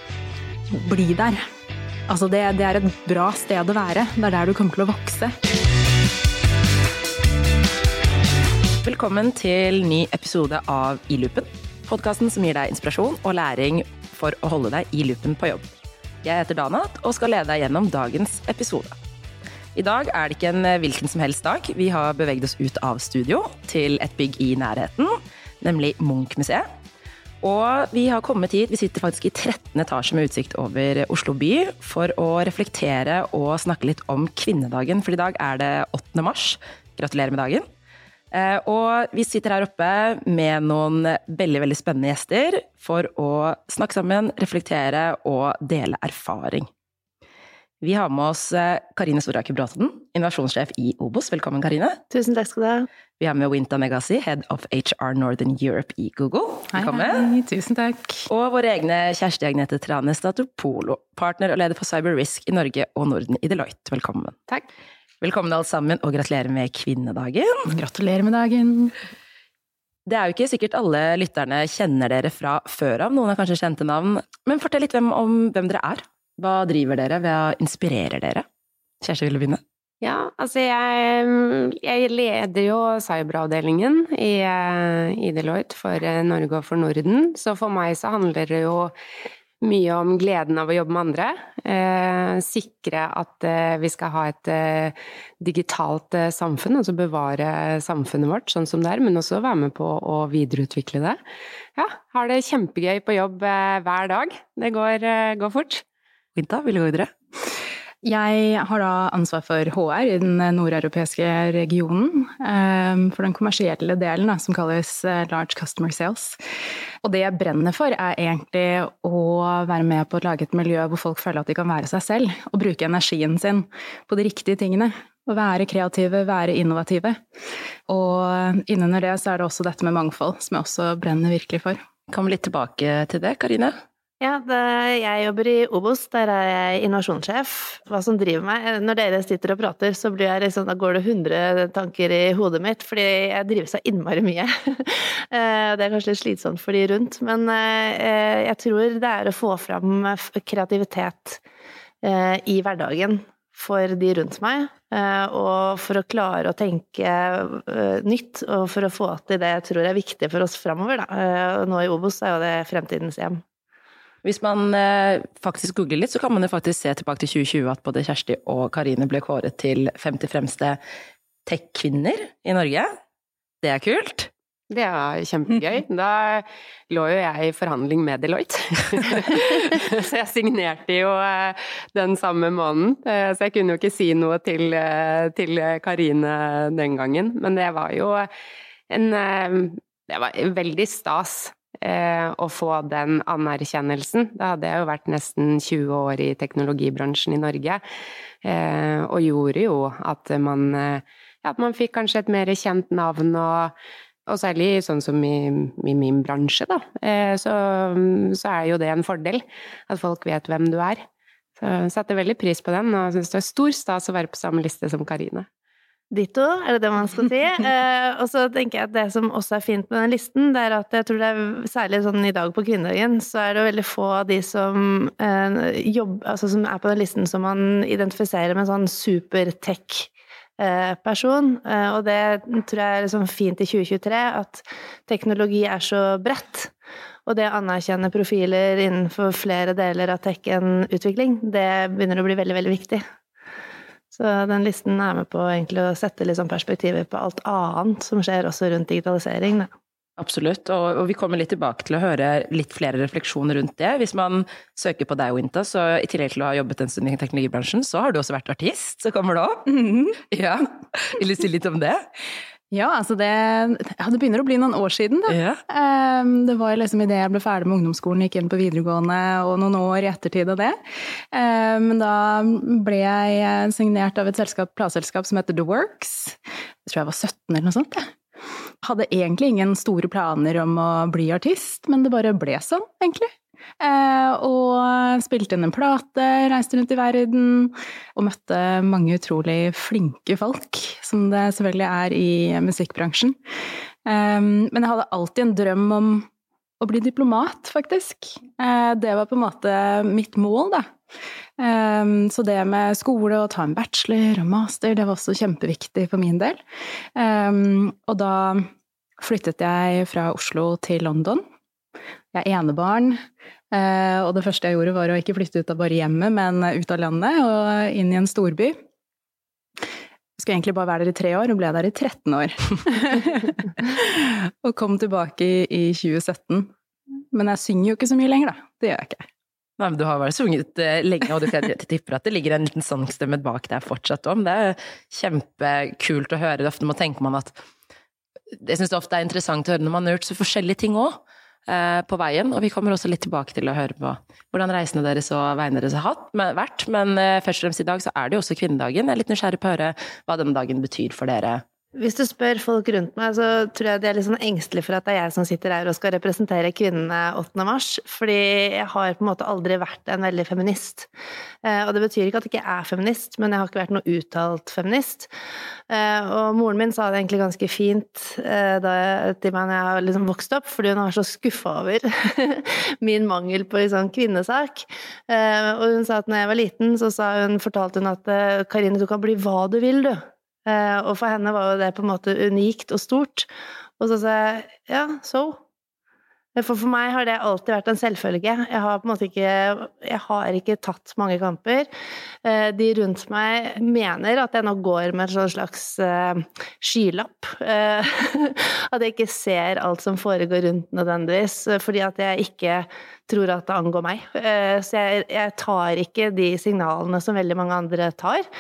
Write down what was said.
bli der. Altså det, det er et bra sted å være. Det er der du kommer til å vokse. Velkommen til ny episode av I loopen. Podkasten som gir deg inspirasjon og læring for å holde deg i loopen på jobb. Jeg heter Danat og skal lede deg gjennom dagens episode. I dag er det ikke en hvilken som helst dag. Vi har beveget oss ut av studio til et bygg i nærheten, nemlig Munch-museet. Og vi har kommet hit, vi sitter faktisk i 13. etasje med utsikt over Oslo by, for å reflektere og snakke litt om kvinnedagen. For i dag er det 8. mars. Gratulerer med dagen. Eh, og vi sitter her oppe med noen veldig veldig spennende gjester for å snakke sammen, reflektere og dele erfaring. Vi har med oss eh, Karine Storaker Bråten, innovasjonssjef i Obos. Velkommen, Karine. Tusen takk skal du ha. Vi har med Winta Megasi, head of HR Northern Europe i Google. Velkommen. Hei, hei. Tusen takk. Og våre egne Kjersti Agnete Trane Statopolo, partner og leder for Cyber Risk i Norge og Norden i Deloitte. Velkommen. Takk. Velkommen alle sammen, og gratulerer med kvinnedagen. Gratulerer med dagen. Det er jo ikke sikkert alle lytterne kjenner dere fra før av, noen har kanskje kjente navn. Men fortell litt hvem, om hvem dere er. Hva driver dere, hva inspirerer dere? Kjersti, vil du begynne? Ja, altså jeg, jeg leder jo cyberavdelingen i, i Deloitte for Norge og for Norden. Så for meg så handler det jo mye om gleden av å jobbe med andre. Eh, sikre at eh, vi skal ha et eh, digitalt eh, samfunn, altså bevare samfunnet vårt sånn som det er, men også være med på å videreutvikle det. Ja, har det kjempegøy på jobb eh, hver dag. Det går, eh, går fort. Winta, vil du gå videre? Jeg har da ansvar for HR i den nordeuropeiske regionen. For den kommersielle delen, som kalles Large Customer Sales. Og det jeg brenner for, er egentlig å være med på å lage et miljø hvor folk føler at de kan være seg selv, og bruke energien sin på de riktige tingene. Å være kreative, være innovative. Og innunder det så er det også dette med mangfold, som jeg også brenner virkelig for. Kom litt tilbake til det, Karine. Ja, jeg jobber i Obos, der er jeg innovasjonssjef. Hva som driver meg Når dere sitter og prater, så liksom, går det 100 tanker i hodet mitt, fordi jeg driver så innmari mye. Eh, det er kanskje litt slitsomt for de rundt, men eh, jeg tror det er å få fram kreativitet eh, i hverdagen for de rundt meg, og for å klare å tenke nytt, og for å få til det jeg tror er viktig for oss framover. Nå i Obos er jo det fremtidens hjem. Hvis man eh, faktisk googler litt, så kan man jo faktisk se tilbake til 2020 at både Kjersti og Karine ble kåret til 50 fremste tech-kvinner i Norge. Det er kult. Det er kjempegøy. Da lå jo jeg i forhandling med Deloitte. så jeg signerte jo eh, den samme måneden. Eh, så jeg kunne jo ikke si noe til, til Karine den gangen. Men det var jo en Det var veldig stas å få den anerkjennelsen. Da hadde jeg jo vært nesten 20 år i teknologibransjen i Norge, og gjorde jo at man, ja, at man fikk kanskje et mer kjent navn og og særlig sånn som i, i min bransje, da, så, så, er jo det en fordel. At folk vet hvem du er. Så jeg setter veldig pris på den, og syns det er stor stas å være på samme liste som Karine. Ditto, er det det man skal si. Eh, og så tenker jeg at det som også er fint med den listen, det er at jeg tror det er særlig sånn i dag på kvinnedagen, så er det veldig få av de som, eh, jobber, altså som er på den listen som man identifiserer med en sånn super-tech person. Og det tror jeg er liksom fint i 2023, at teknologi er så bredt. Og det å anerkjenne profiler innenfor flere deler av tech enn utvikling, det begynner å bli veldig, veldig viktig. Så den listen er med på egentlig å sette sånn perspektiver på alt annet som skjer også rundt digitalisering. Da. Absolutt, og, og, vi kommer litt tilbake til å høre litt flere refleksjoner rundt det. Hvis man søker på deg, Winta, så i tillegg til å ha jobbet en stund i teknologibransjen, så har du også vært artist, så kommer du opp. Mm. Ja, Vil du si litt om det? Ja, altså det, ja, det begynner å bli noen år siden, da. Yeah. Det var liksom idet jeg ble ferdig med ungdomsskolen, gikk inn på videregående og noen år i ettertid av det. Um, men da ble jeg signert av et selskap, plateselskap som heter The Works. Jeg tror jeg var 17 eller noe sånt. Jeg Hadde egentlig ingen store planer om å bli artist, men det bare ble sånn, egentlig. Eh, og spilte inn en plate, reiste rundt i verden og møtte mange utrolig flinke folk, som det selvfølgelig er i musikkbransjen. Um, men jeg hadde alltid en drøm om å bli diplomat, faktisk. Uh, det var på en måte mitt mål, da. Så det med skole og ta en bachelor og master, det var også kjempeviktig for min del. Og da flyttet jeg fra Oslo til London. Jeg er enebarn, uh, og det første jeg gjorde var å ikke flytte ut av bare hjemmet, men ut av landet og inn i en storby. Jeg skulle egentlig bare være der i tre år, og ble der i 13 år. og kom tilbake i 2017. Men jeg synger jo ikke så mye lenger, da. Det gjør jeg ikke. Nei, men Du har vel sunget eh, lenge, og du tipper at det ligger en liten sangstemme bak deg fortsatt om. Det er kjempekult å høre. Ofte må tenker man at Jeg syns det ofte er interessant å høre når man har gjort så forskjellige ting òg eh, på veien. Og vi kommer også litt tilbake til å høre på hvordan reisene deres og veiene deres har vært. Men eh, først og fremst i dag så er det jo også kvinnedagen. Jeg er litt nysgjerrig på å høre hva denne dagen betyr for dere hvis du spør folk rundt meg, så tror jeg de er litt sånn engstelige for at det er jeg som sitter her og skal representere kvinnene 8. mars. Fordi jeg har på en måte aldri vært en veldig feminist. Eh, og det betyr ikke at jeg ikke er feminist, men jeg har ikke vært noe uttalt feminist. Eh, og moren min sa det egentlig ganske fint eh, da jeg, til meg når jeg liksom vokste opp, fordi hun var så skuffa over min mangel på liksom kvinnesak. Og hun sa at når jeg var liten, så hun, fortalte hun at Karine, du kan bli hva du vil, du. Eh, og for henne var jo det på en måte unikt og stort. Og så sa jeg ja, so. For for meg har det alltid vært en selvfølge. Jeg har på en måte ikke Jeg har ikke tatt mange kamper. Eh, de rundt meg mener at jeg nå går med en sånn slags uh, skylapp. Uh, at jeg ikke ser alt som foregår rundt nødvendigvis, fordi at jeg ikke tror at det angår meg. Så jeg, jeg, tar ikke de signalene som veldig mange andre tar.